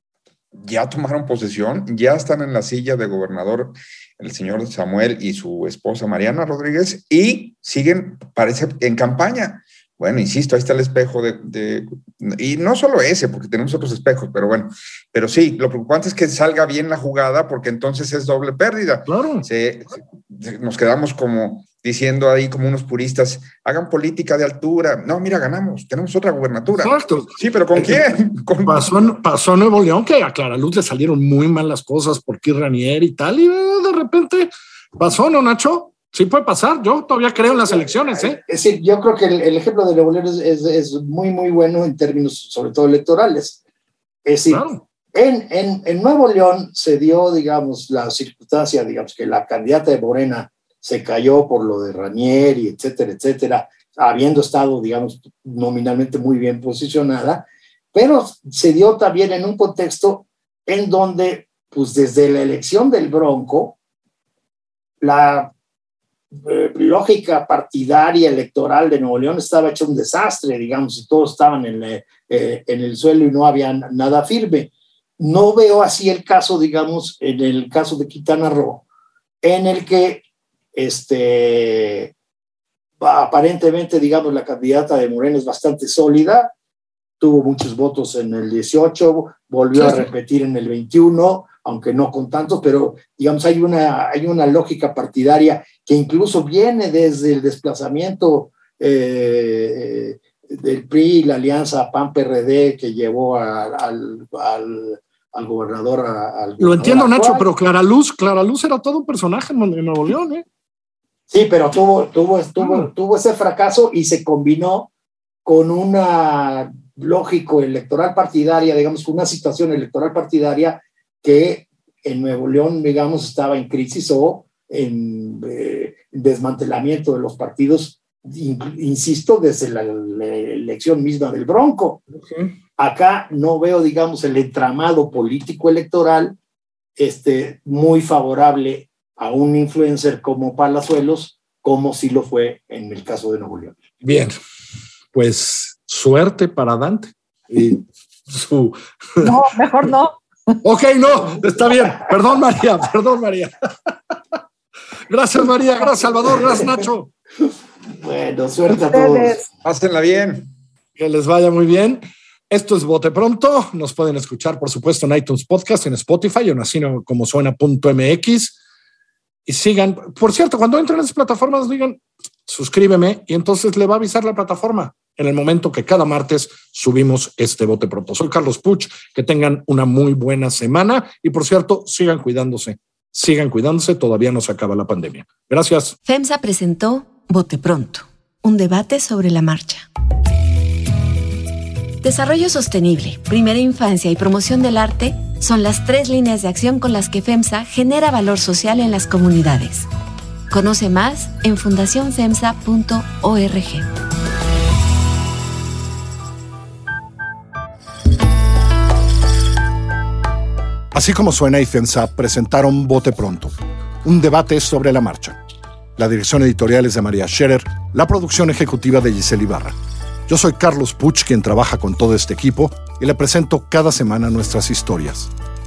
ya tomaron posesión, ya están en la silla de gobernador el señor Samuel y su esposa Mariana Rodríguez y siguen, parece, en campaña. Bueno, insisto, ahí está el espejo de, Y no solo ese, porque tenemos otros espejos, pero bueno. Pero sí, lo preocupante es que salga bien la jugada, porque entonces es doble pérdida. Claro. nos quedamos como diciendo ahí, como unos puristas, hagan política de altura. No, mira, ganamos, tenemos otra gubernatura. Exacto. Sí, pero ¿con quién? Pasó, en, pasó Nuevo León que a Clara Luz le salieron muy mal las cosas por Kir Ranier y tal, y de repente pasó, ¿no, Nacho? Sí puede pasar, yo todavía creo en las elecciones. ¿eh? Es decir, yo creo que el, ejemplo de Nuevo León es, es, muy, muy bueno en términos sobre todo electorales. Es decir, en, en, en, Nuevo León se dio, digamos, la circunstancia, digamos, que la candidata de Morena se cayó por lo de Ranieri, etcétera, etcétera, habiendo estado, digamos, nominalmente muy bien posicionada, pero se dio también en un contexto en donde, pues desde la elección del Bronco, la eh, lógica partidaria electoral de Nuevo León estaba hecho un desastre, digamos, y todos estaban en, eh, en el suelo y no había nada firme. No veo así el caso, digamos, en el caso de Quintana Roo, en el que este, aparentemente, digamos, la candidata de Moreno es bastante sólida, tuvo muchos votos en el 18, volvió a repetir en el 21, aunque no con tantos, pero digamos hay una, hay una lógica partidaria que incluso viene desde el desplazamiento eh, del PRI y la alianza PAN-PRD que llevó al, al, gobernador. Al Lo entiendo, Nacho, pero Clara Luz, Clara Luz era todo un personaje en Nuevo León, ¿eh? Sí, pero tuvo, tuvo, tuvo, ah. tuvo ese fracaso y se combinó con una lógico electoral partidaria, digamos, con una situación electoral partidaria que en Nuevo León, digamos, estaba en crisis o en eh, desmantelamiento de los partidos, insisto, desde la, elección misma del Bronco. Acá no veo, digamos, el entramado político electoral este, muy favorable a un influencer como Palazuelos, como si lo fue en el caso de Nuevo León. Bien, pues suerte para Dante. Y su... No, mejor no. Ok, no, está bien. Perdón, María, perdón, María. Gracias, María. Gracias, Salvador. Gracias, Nacho. Bueno, suerte a todos. Pásenla bien. Que les vaya muy bien. Esto es Bote Pronto. Nos pueden escuchar, por supuesto, en iTunes Podcast, en Spotify, en así como suena.mx. Y sigan. Por cierto, cuando entren en las plataformas, digan suscríbeme y entonces le va a avisar la plataforma en el momento que cada martes subimos este bote pronto. Soy Carlos Puch, que tengan una muy buena semana y por cierto, sigan cuidándose, sigan cuidándose, todavía no se acaba la pandemia. Gracias. FEMSA presentó Bote Pronto, un debate sobre la marcha. Desarrollo sostenible, primera infancia y promoción del arte son las tres líneas de acción con las que FEMSA genera valor social en las comunidades. Conoce más en fundacionfemsa.org. Así como suena y FEMSA presentaron Bote Pronto, un debate sobre la marcha. La dirección editorial es de María Scherer, la producción ejecutiva de Giselle Ibarra. Yo soy Carlos Puch, quien trabaja con todo este equipo, y le presento cada semana nuestras historias.